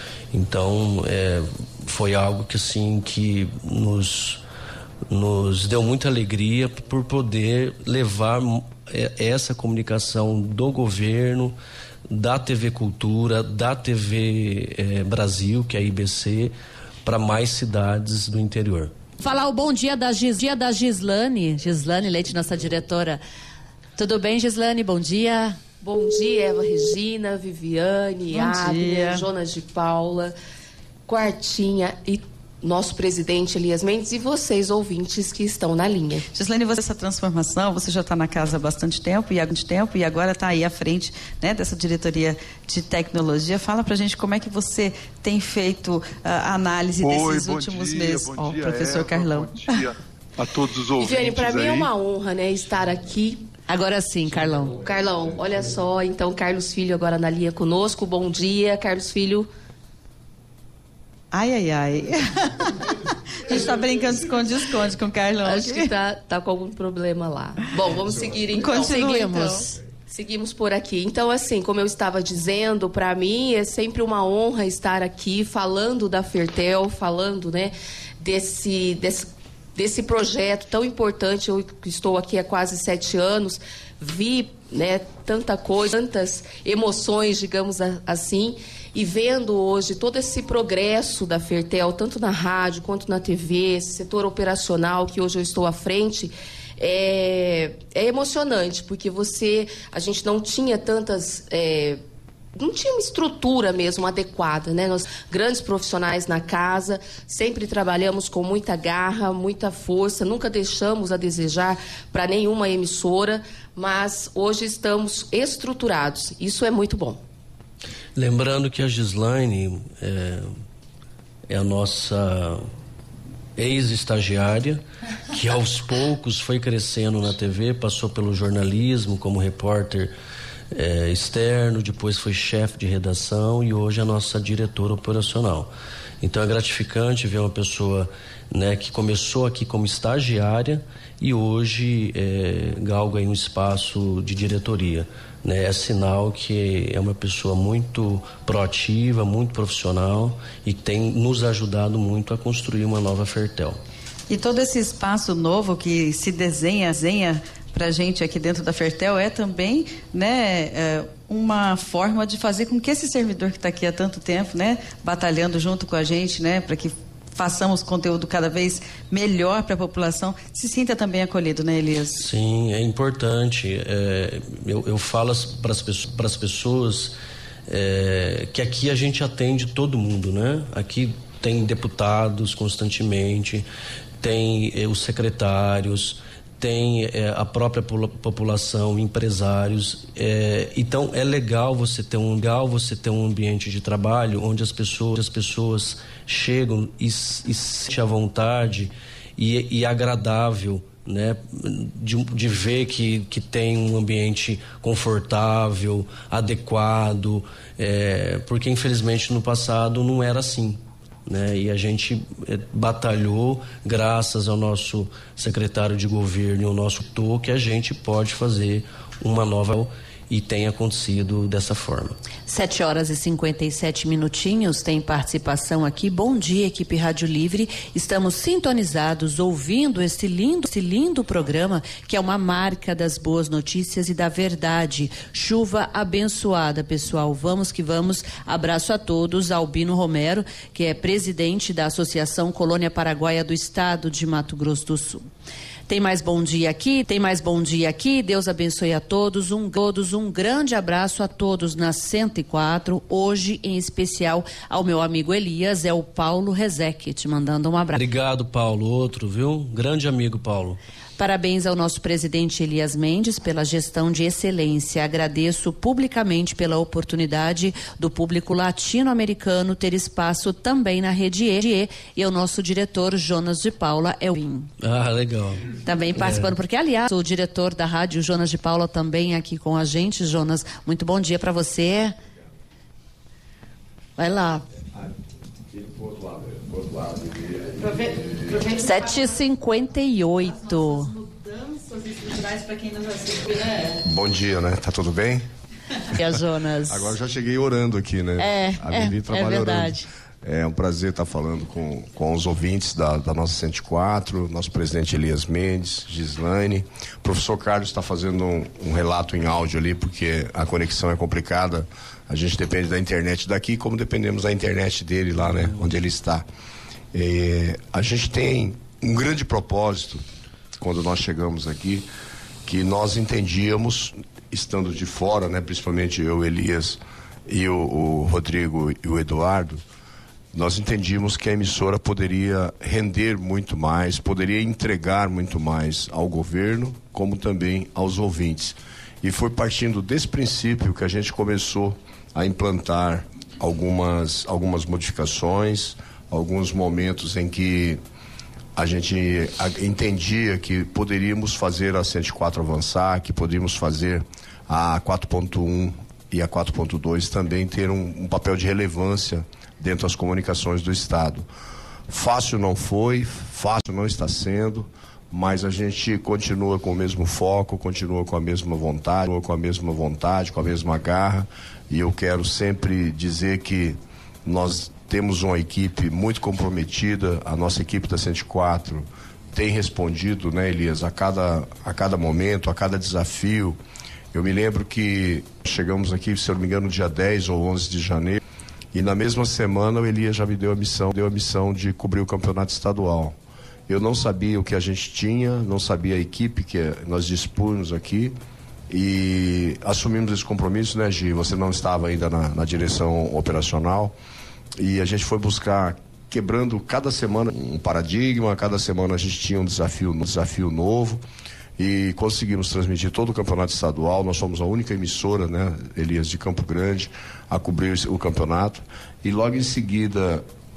Então é, foi algo que assim que nos nos deu muita alegria por poder levar é, essa comunicação do governo, da TV Cultura, da TV é, Brasil, que é a IBC, para mais cidades do interior. Falar o bom dia da, Gis, dia da Gislane, Gislane Leite, nossa diretora. Tudo bem, Gislane? Bom dia. Bom dia, Eva Regina, Viviane, Abner, Jonas de Paula, Quartinha e nosso presidente Elias Mendes e vocês, ouvintes que estão na linha. Gislaine, você essa transformação, você já está na casa há bastante tempo e há muito tempo e agora está aí à frente né, dessa diretoria de tecnologia. Fala para a gente como é que você tem feito a uh, análise Oi, desses últimos dia, meses. Bom oh, dia, professor Eva, Carlão. Bom dia a todos os ouvintes. Viviane, para mim é uma honra, né, estar aqui Agora sim, Carlão. Carlão, olha só, então Carlos Filho agora na linha conosco. Bom dia, Carlos Filho. Ai, ai, ai. A gente tá brincando de esconde-esconde com o Carlão. Acho que tá, tá com algum problema lá. Bom, vamos seguir então. Continuemos. Então. Seguimos por aqui. Então, assim, como eu estava dizendo, para mim é sempre uma honra estar aqui falando da Fertel, falando, né, desse, desse, desse projeto tão importante. Eu estou aqui há quase sete anos, vi, né, tanta coisa, tantas emoções, digamos assim e vendo hoje todo esse progresso da Fertel, tanto na rádio quanto na TV, esse setor operacional que hoje eu estou à frente, é, é emocionante, porque você, a gente não tinha tantas. É, não tinha uma estrutura mesmo adequada, né? Nós, grandes profissionais na casa, sempre trabalhamos com muita garra, muita força, nunca deixamos a desejar para nenhuma emissora, mas hoje estamos estruturados. Isso é muito bom. Lembrando que a Gislaine é, é a nossa ex-estagiária, que aos poucos foi crescendo na TV, passou pelo jornalismo como repórter é, externo, depois foi chefe de redação e hoje é a nossa diretora operacional. Então é gratificante ver uma pessoa né, que começou aqui como estagiária e hoje é, galga um espaço de diretoria né, é sinal que é uma pessoa muito proativa, muito profissional e tem nos ajudado muito a construir uma nova Fertel. E todo esse espaço novo que se desenha, desenha para a gente aqui dentro da Fertel é também, né, é uma forma de fazer com que esse servidor que está aqui há tanto tempo, né, batalhando junto com a gente, né, para que façamos conteúdo cada vez melhor para a população, se sinta também acolhido, né, Elias? Sim, é importante. É, eu, eu falo para as pessoas é, que aqui a gente atende todo mundo, né? Aqui tem deputados constantemente, tem eh, os secretários, tem é, a própria população, empresários. É, então é legal você ter um legal você ter um ambiente de trabalho onde as pessoas as pessoas chegam e, e se à vontade e, e agradável né, de, de, ver que, que tem um ambiente confortável, adequado, é, porque infelizmente no passado não era assim né? E a gente eh, batalhou, graças ao nosso secretário de governo e ao nosso TO, que a gente pode fazer uma nova e tem acontecido dessa forma. 7 horas e 57 minutinhos, tem participação aqui. Bom dia, equipe Rádio Livre. Estamos sintonizados, ouvindo esse lindo, esse lindo programa que é uma marca das boas notícias e da verdade. Chuva abençoada, pessoal. Vamos que vamos. Abraço a todos. Albino Romero, que é presidente da Associação Colônia Paraguaia do Estado de Mato Grosso do Sul. Tem mais bom dia aqui, tem mais bom dia aqui. Deus abençoe a todos. Um todos um grande abraço a todos na 104. Hoje em especial ao meu amigo Elias, é o Paulo Rezec, te mandando um abraço. Obrigado, Paulo. Outro, viu? Grande amigo, Paulo. Parabéns ao nosso presidente Elias Mendes pela gestão de excelência. Agradeço publicamente pela oportunidade do público latino-americano ter espaço também na rede E e ao nosso diretor Jonas de Paula Elvin. Ah, legal. Também participando, é. porque aliás, o diretor da rádio Jonas de Paula também aqui com a gente. Jonas, muito bom dia para você. Vai lá. 7h58. Né? Bom dia, né? Tá tudo bem? É, Jonas. Agora já cheguei orando aqui, né? É, a é, é verdade. Orando. É um prazer estar falando com, com os ouvintes da, da nossa 104, nosso presidente Elias Mendes, Gislaine. O professor Carlos está fazendo um, um, relato em áudio ali, porque a conexão é complicada. A gente depende da internet daqui, como dependemos da internet dele lá, né? Onde ele está. É, a gente tem um grande propósito quando nós chegamos aqui, que nós entendíamos, estando de fora, né, principalmente eu, Elias e o, o Rodrigo e o Eduardo, nós entendíamos que a emissora poderia render muito mais, poderia entregar muito mais ao governo, como também aos ouvintes. E foi partindo desse princípio que a gente começou a implantar algumas, algumas modificações, alguns momentos em que a gente entendia que poderíamos fazer a 104 avançar, que poderíamos fazer a 4.1 e a 4.2 também ter um, um, papel de relevância dentro das comunicações do Estado. Fácil não foi, fácil não está sendo, mas a gente continua com o mesmo foco, continua com a mesma vontade, com a mesma vontade, com a mesma garra, e eu quero sempre dizer que nós temos uma equipe muito comprometida, a nossa equipe da 104 tem respondido, né, Elias, a cada, a cada momento, a cada desafio. Eu me lembro que chegamos aqui, se eu não me engano, dia 10 ou 11 de janeiro, e na mesma semana o Elias já me deu a missão, deu a missão de cobrir o campeonato estadual. Eu não sabia o que a gente tinha, não sabia a equipe que nós dispunhamos aqui e assumimos esse compromisso, né, Gi? Você não estava ainda na, na direção operacional. E a gente foi buscar quebrando cada semana um paradigma, cada semana a gente tinha um desafio, um desafio novo e conseguimos transmitir todo o campeonato estadual. Nós somos a única emissora, né, Elias, de Campo Grande, a cobrir o campeonato. E logo em seguida,